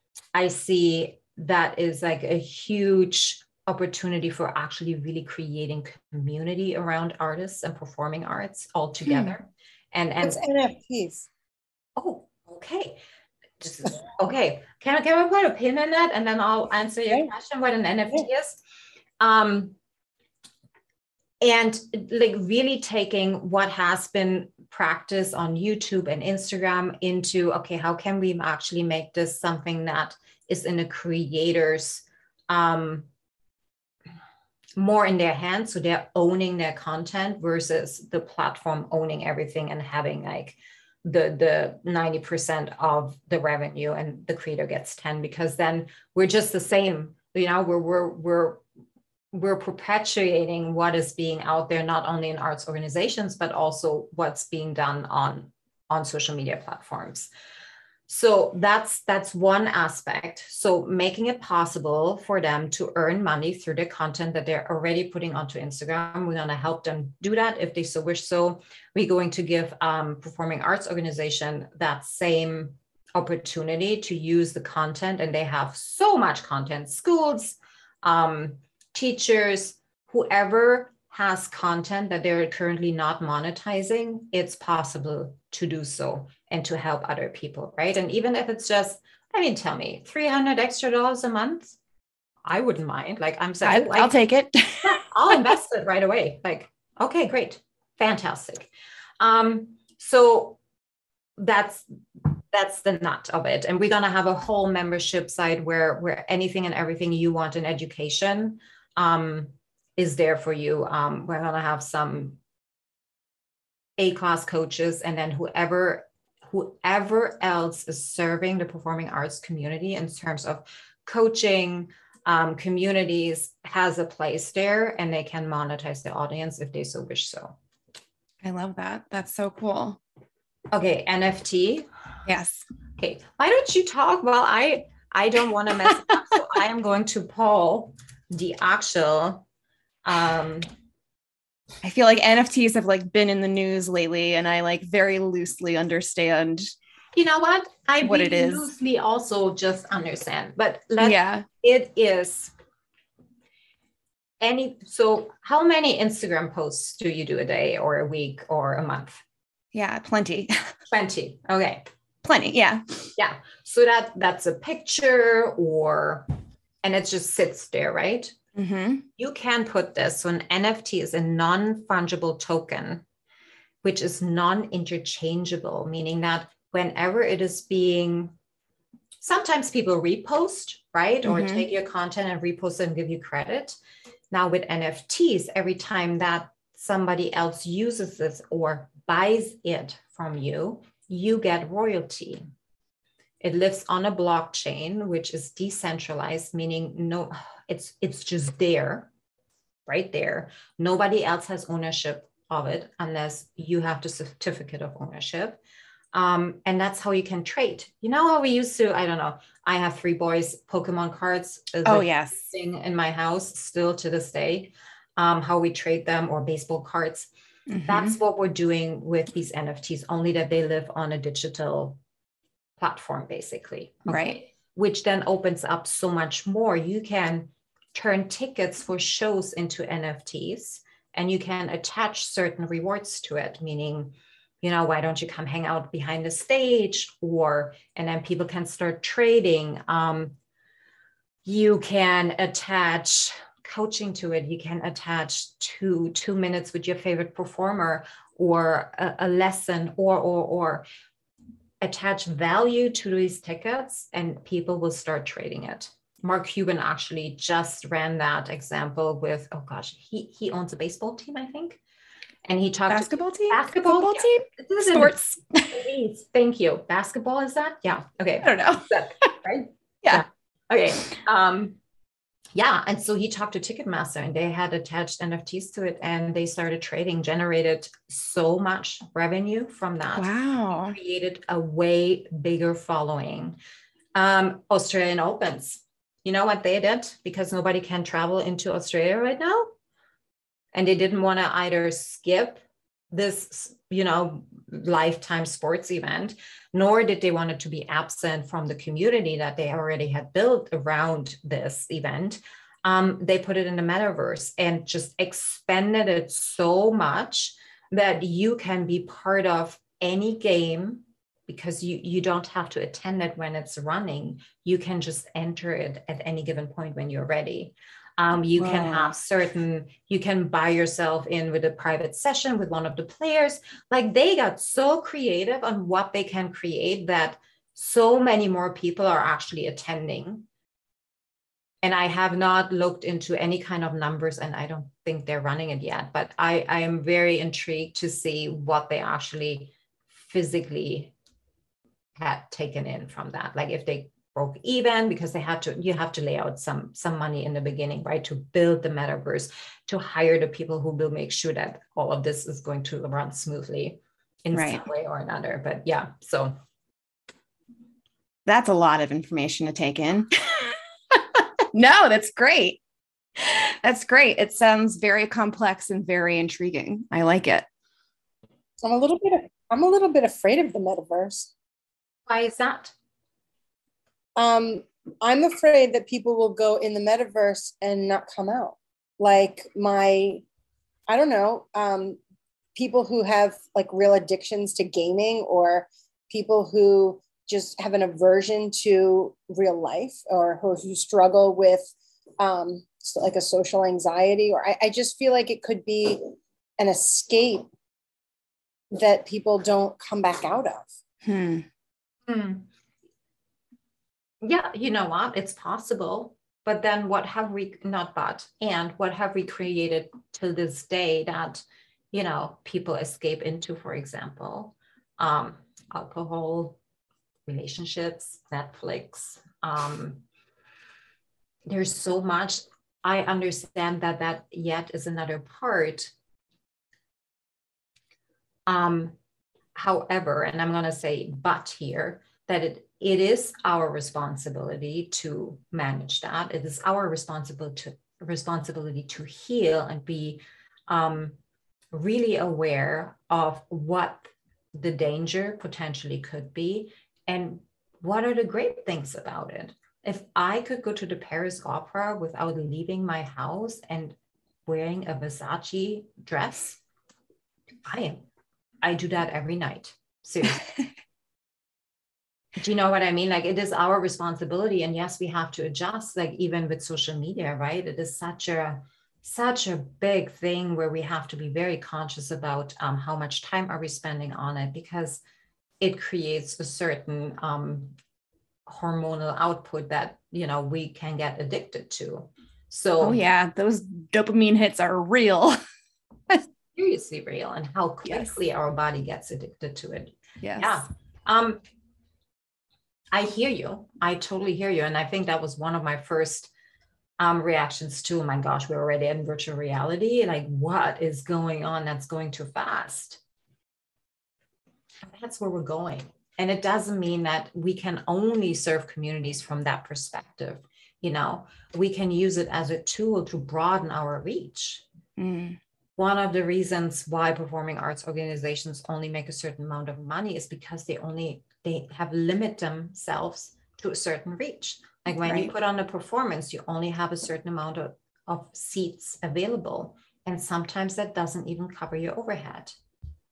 I see that is like a huge opportunity for actually really creating community around artists and performing arts all together. Hmm. And and it's NFTs. Oh, okay. Just, okay. Can I can I put a pin in that and then I'll answer your question what an NFT is? Um and like really taking what has been practiced on YouTube and Instagram into okay, how can we actually make this something that is in a creator's um more in their hands so they're owning their content versus the platform owning everything and having like the the 90% of the revenue and the creator gets 10 because then we're just the same you know we're we're we're we're perpetuating what is being out there not only in arts organizations but also what's being done on on social media platforms so that's that's one aspect. So making it possible for them to earn money through the content that they're already putting onto instagram we're going to help them do that. If they so wish so we're going to give um, performing arts organization that same opportunity to use the content and they have so much content. Schools um, teachers whoever has content that they're currently not monetizing it's possible to do so and to help other people, right? And even if it's just, I mean, tell me, 300 extra dollars a month, I wouldn't mind. Like I'm saying, I, will take it. I'll invest it right away. Like, okay, great. Fantastic. Um, so that's that's the nut of it. And we're gonna have a whole membership side where where anything and everything you want in education um, is there for you. Um, we're gonna have some A class coaches and then whoever whoever else is serving the performing arts community in terms of coaching um, communities has a place there and they can monetize the audience if they so wish so. I love that. That's so cool. Okay nft yes. Okay why don't you talk? Well i i don't want to mess up so i am going to pull the actual um I feel like NFTs have like been in the news lately, and I like very loosely understand. You know what? I what it is. loosely also just understand, but yeah, it is any. So, how many Instagram posts do you do a day, or a week, or a month? Yeah, plenty. Plenty. Okay. Plenty. Yeah. Yeah. So that that's a picture, or and it just sits there, right? Mm-hmm. You can put this. So, an NFT is a non fungible token, which is non interchangeable, meaning that whenever it is being, sometimes people repost, right? Mm-hmm. Or take your content and repost it and give you credit. Now, with NFTs, every time that somebody else uses this or buys it from you, you get royalty. It lives on a blockchain, which is decentralized, meaning no, it's it's just there, right there. Nobody else has ownership of it unless you have the certificate of ownership. Um, and that's how you can trade. You know how we used to? I don't know. I have three boys Pokemon cards. Oh yes, thing in my house still to this day. Um, how we trade them or baseball cards. Mm-hmm. That's what we're doing with these NFTs. Only that they live on a digital platform basically okay? right which then opens up so much more. You can turn tickets for shows into nfts and you can attach certain rewards to it meaning you know why don't you come hang out behind the stage? Or and then people can start trading. Um, you can attach coaching to it. You can attach two two minutes with your favorite performer or a, a lesson or or or attach value to these tickets and people will start trading it. Mark Cuban actually just ran that example with, oh gosh, he, he owns a baseball team, I think. And he talked basketball team, basketball Football team, sports. Thank you. Basketball is that? Yeah. Okay. I don't know. right? Yeah. yeah. Okay. Um, yeah. And so he talked to Ticketmaster and they had attached NFTs to it and they started trading, generated so much revenue from that. Wow. Created a way bigger following. Um, Australian Opens. You know what they did? Because nobody can travel into Australia right now. And they didn't want to either skip this, you know, lifetime sports event, nor did they want it to be absent from the community that they already had built around this event. Um, they put it in the metaverse and just expanded it so much that you can be part of any game because you you don't have to attend it when it's running you can just enter it at any given point when you're ready um, you wow. can have certain, you can buy yourself in with a private session with one of the players. Like they got so creative on what they can create that so many more people are actually attending. And I have not looked into any kind of numbers, and I don't think they're running it yet. But I, I am very intrigued to see what they actually physically had taken in from that. Like if they broke even because they had to you have to lay out some some money in the beginning right to build the metaverse to hire the people who will make sure that all of this is going to run smoothly in right. some way or another. But yeah so. That's a lot of information to take in. No that's great. That's great. It sounds very complex and very intriguing. I like it. I'm a little bit i'm a little bit afraid of the metaverse. Why is that um, I'm afraid that people will go in the metaverse and not come out. Like my, I don't know, um, people who have like real addictions to gaming or people who just have an aversion to real life or who, who struggle with um, like a social anxiety or I, I just feel like it could be an escape that people don't come back out of. Hmm. Hmm yeah, you know what? It's possible. But then what have we, not but, and what have we created to this day that, you know, people escape into, for example, um, alcohol, relationships, Netflix. Um, there's so much. I understand that that yet is another part. Um, however, and I'm going to say but here, that it it is our responsibility to manage that. It is our responsibility to responsibility to heal and be um, really aware of what the danger potentially could be and what are the great things about it. If I could go to the Paris Opera without leaving my house and wearing a Versace dress, I am. I do that every night. Seriously. do you know what i mean? Like it is our responsibility and yes we have to adjust like even with social media right? It is such a such a big thing where we have to be very conscious about um, how much time are we spending on it because it creates a certain um, hormonal output that you know we can get addicted to. So oh yeah those dopamine hits are real. Seriously real and how quickly yes. our body gets addicted to it. Yes. yeah. Um I hear you. I totally hear you. And I think that was one of my first um, reactions to, oh my gosh, we're already in virtual reality. Like, what is going on that's going too fast? That's where we're going. And it doesn't mean that we can only serve communities from that perspective. You know, we can use it as a tool to broaden our reach. Mm. One of the reasons why performing arts organizations only make a certain amount of money is because they only they have limit themselves to a certain reach. Like when right. you put on a performance, you only have a certain amount of, of seats available. And sometimes that doesn't even cover your overhead.